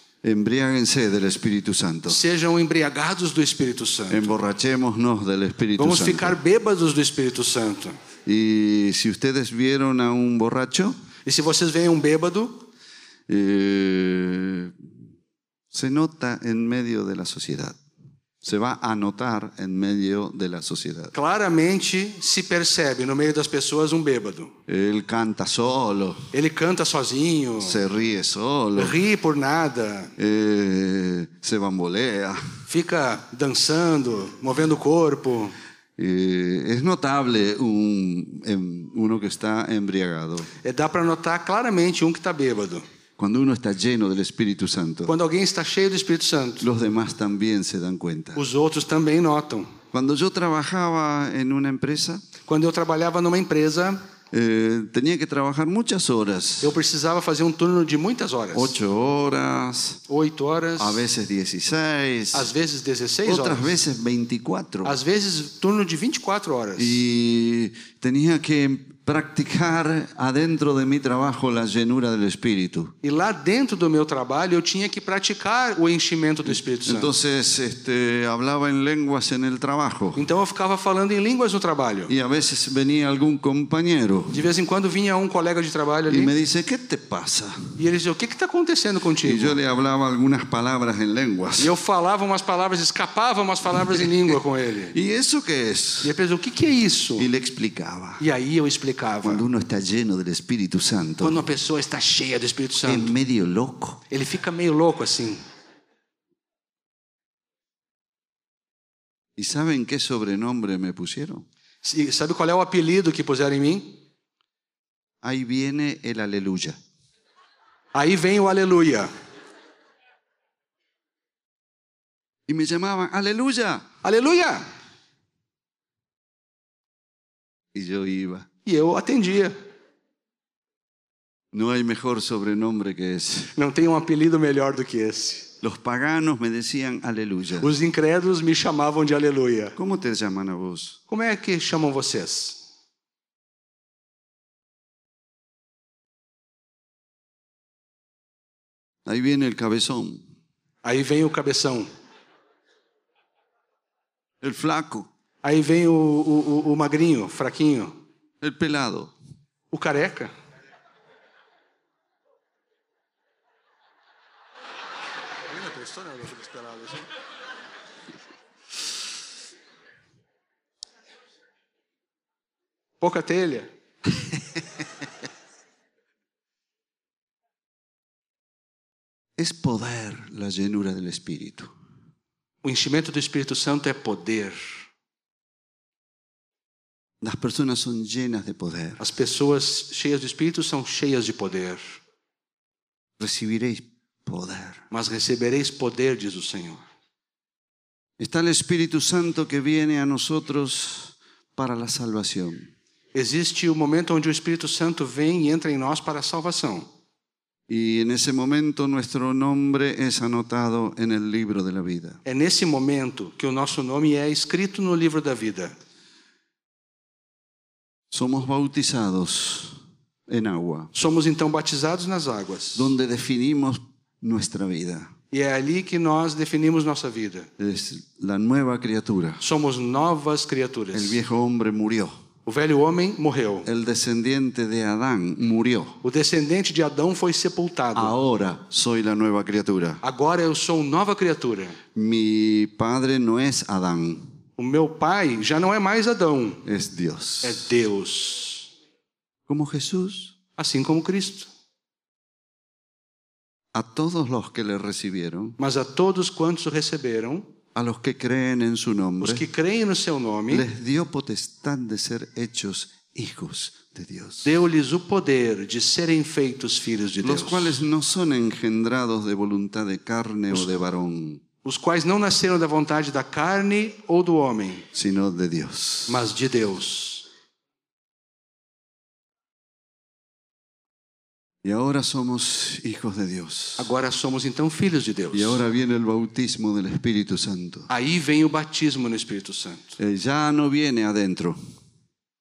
Embriáguense del Espíritu Santo. Sejam embriagados do Espírito Santo. Emborrachémonos del Espíritu Vamos Santo. ficar bêbados do Espírito Santo. Y si ustedes vieron a un borracho, E se vocês veem um bêbado, eh, se nota en medio de la sociedad. Se va a notar en medio de la sociedad. claramente se percebe no meio das pessoas um bêbado. Él canta solo, Ele canta sozinho, se ríe solo, ri por nada, eh, se bambolea. fica dançando, movendo o corpo. Eh, es notable un- em- uno que está embriagado. É, dá para notar claramente um que está bêbado. Cuando uno está lleno del Espíritu Santo, Quando alguém está cheio do Espírito Santo, los demás también se dan cuenta. os outros também notam. Cuando yo trabajaba en una empresa, Quando eu trabalhava numa empresa, Eh, tenía que trabajar muchas horas, eu precisava fazer um turno de muitas horas. ocho horas, Oito horas, a veces 16, às vezes 16 horas. otras veces 24. Às vezes, turno de 24 horas. Y tenía que practicar adentro de mi trabajo la llenura del Espíritu. E lá dentro do meu trabalho, eu tinha que praticar o enchimento do Espírito então Santo. Entonces este, hablaba en lenguas en el trabajo Então, eu ficava falando em línguas no trabalho. y a veces venía algún compañero De vez em quando, vinha um colega de trabalho y me ali dice, ¿qué te pasa? e ele dizia, o que está acontecendo Y contigo? yo le hablaba algunas palabras en lenguas. E eu falava umas palavras, escapava umas palavras em língua com ele. ¿Y eso qué es? E ele pensou, o que, que é isso? Y le explicaba. E aí eu explicava. Cuando uno está lleno del Espíritu Santo, Quando uma pessoa está cheia do Espírito es Santo, medio loco. ele fica meio louco assim. ¿Y saben qué sobrenombre me pusieron? E sabe qual é o apelido que puseram em mim? Ahí viene el aleluya. Aí vem o aleluia. Y me llamaban, aleluya. Aleluia! Y yo iba. E eu atendia. No hay mejor sobrenombre que ese. Não tem um apelido melhor do que esse. Los paganos me decían, aleluya. Os incrédulos me chamavam de aleluia. ¿Cómo te llaman a vos? Como é que chamam vocês? Ahí viene el cabezón, Aí vem o cabeção. el flaco, Aí vem o, o, o- o magrinho, fraquinho. el pelado. O careca. Pouca telha. Es poder la llenura del Espíritu. O enchimento do Espírito Santo é poder. Las personas son llenas de poder. As pessoas cheias do Espírito são cheias de poder. Recibiréis poder. mas recebereis poder, diz o Senhor. Está el Espíritu Santo que viene a nosotros para la salvación. Existe o momento onde o Espírito Santo vem e entra em nós para a salvação. Y en ese momento nuestro nombre es anotado en el libro de la vida. É nesse momento que o nosso nome é escrito no livro da vida. Somos bautizados en agua, Somos então batizados nas águas. donde definimos nuestra vida. E é ali que nós definimos nossa vida. Es la nueva criatura. Somos novas criaturas. El viejo hombre murió. O velho homem morreu. El descendiente de Adán murió. O descendente de Adão foi sepultado. Ahora soy la nueva criatura. Agora eu sou nova criatura. Mi padre no es Adán, O meu pai já não é mais Adão, es Dios. é Deus. Como Jesús, Assim como Cristo. a todos los que le recibieron, Mas a todos quantos o receberam, a los que creen en su os nombre, que creem no seu nome, les dio potestad de ser hechos hijos de Dios, deu-lhes o poder de serem feitos filhos de Deus, los cuales no son engendrados de voluntad de carne o de varón, os quais não nasceram da vontade da carne ou do homem, sino de Dios. mas de Deus. Y ahora somos hijos de Dios. Agora somos então filhos de Deus. Y ahora viene el bautismo del Espíritu Santo. Aí vem o batismo no Espírito Santo. Eh, ya no viene adentro,